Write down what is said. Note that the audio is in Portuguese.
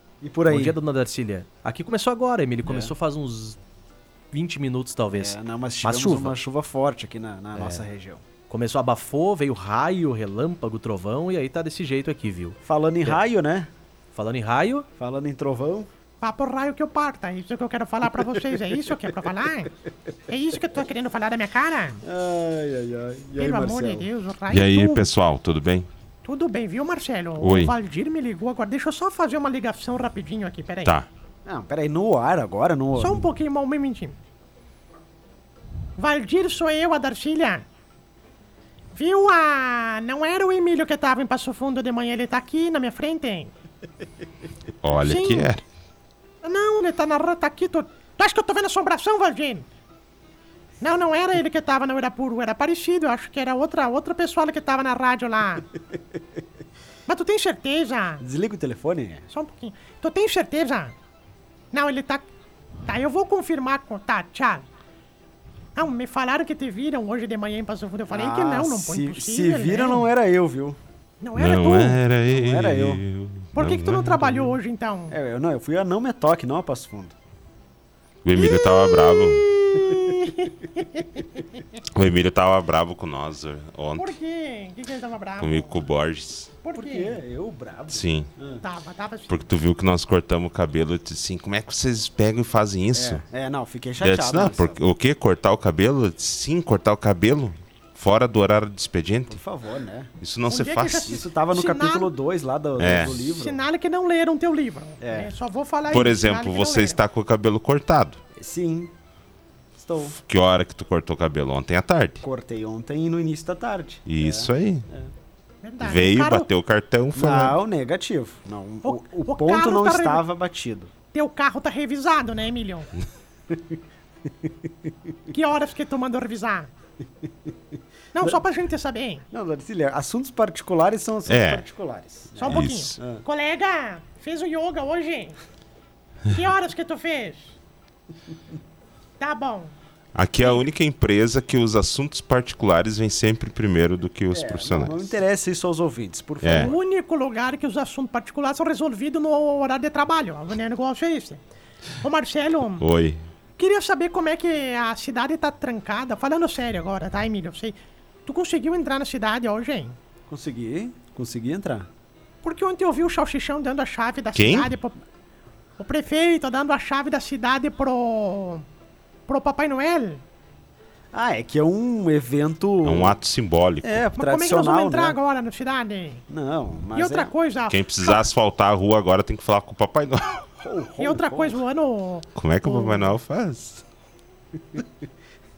E por aí? Bom dia, dona Darcília. Aqui começou agora, Emílio, começou faz uns 20 minutos talvez. É, não, mas Mas tivemos chuva. É. uma chuva forte aqui na, na nossa região. Começou, abafou, veio raio, relâmpago, trovão e aí tá desse jeito aqui, viu? Falando em raio, né? Falando em raio, Falando em trovão. Papo raio que eu parta, É isso que eu quero falar pra vocês, é isso que é pra falar? É isso que eu tô querendo falar da minha cara? Ai, ai, ai. E aí, Pelo amor de Marcelo? Deus, o raio E aí, tu- pessoal, tudo bem? Tudo bem, viu, Marcelo? Oi. O Valdir me ligou agora, deixa eu só fazer uma ligação rapidinho aqui, peraí. Tá. Não, peraí, no ar agora, no Só um pouquinho, mal me mentindo. Valdir, sou eu, a Darcília. Viu? Ah, não era o Emílio que tava em Passo Fundo de manhã, ele tá aqui na minha frente. Olha Sim. que é. Não, ele tá na rua, tá aqui. Tô... Tu acha que eu tô vendo assombração, Valdir? Não, não era ele que tava na Urapuru, era parecido. Eu acho que era outra, outra pessoa que tava na rádio lá. Mas tu tem certeza? Desliga o telefone. Só um pouquinho. Tu tem certeza? Não, ele tá... Tá, eu vou confirmar com... Tá, tchau. Não, me falaram que te viram hoje de manhã em Passo Fundo. Eu falei que não, não foi Ah, se, se impossível. vira, né? não é- era eu, viu? Não era Não é- tu? era eu. era eu. Por que que tu não era trabalhou hoje, então? É, eu, não, eu fui a Não Me Toque, não a Passo Fundo. eu. O Emílio tava bravo. o Emílio tava bravo com nós eh, Por ontem. quê? O que que ele tava bravo? Comigo com o Borges. Por, Por quê? quê? Eu, brabo. Sim. Tava, tava... assim. Porque tu viu que nós cortamos o cabelo. Eu disse assim, como é que vocês pegam e fazem isso? É, é, não, fiquei Daí eu chateado. disse, né? não, Marcelo. porque, o quê? Cortar o cabelo? Eu disse, Sim, cortar o cabelo. Fora do horário do expediente. Por favor, né? Isso não Onde se é que já faz. se- Isso tava no Sinal- capítulo 2 lá do, É. do livro. Sinale que não leram teu livro. É. É, Só vou falar Por isso, exemplo, sinale que não é? você leram. está com o cabelo cortado. Sim. Estou. Que hora que tu cortou o cabelo? Ontem à tarde. É. Cortei ontem no início da tarde. Isso aí. Verdade. Veio, Cara, bateu o cartão, foi lá. É. Não, negativo. Não, o, o o ponto carro não tá re- estava batido. Teu carro tá revisado, né, Emílio? que horas que tu mandou revisar? Não, só pra gente saber, hein? Não, Darcília, assuntos particulares são assuntos É. particulares. Só um Isso. Ah. pouquinho. Colega, fez o yoga hoje? Que horas que tu fez? Tá bom. Aqui é a única empresa que os assuntos particulares vêm sempre primeiro do que os Não, É, não profissionais. interessa isso aos ouvintes, por É. O favor. único lugar que os assuntos particulares são resolvidos no horário de trabalho. O negócio é esse. Ô, Marcelo. Oi. Queria saber como é que a cidade tá trancada. Falando sério agora, tá, Emílio? Eu sei. Tu conseguiu entrar na cidade hoje, hein? Consegui, consegui entrar. Porque ontem eu vi o Salsichão dando a chave da Quem? cidade pro... O prefeito dando a chave da cidade pro... Pro Papai Noel. Ah, é que é um evento. É um ato simbólico. É, Mas como é que nós vamos tradicional, entrar né? agora na cidade? Não, mas. e outra é... coisa... Quem precisar asfaltar a rua agora tem que falar com o Papai Noel. Ho, E ho, outra ho. coisa, o ano... Como é que o Papai Noel faz?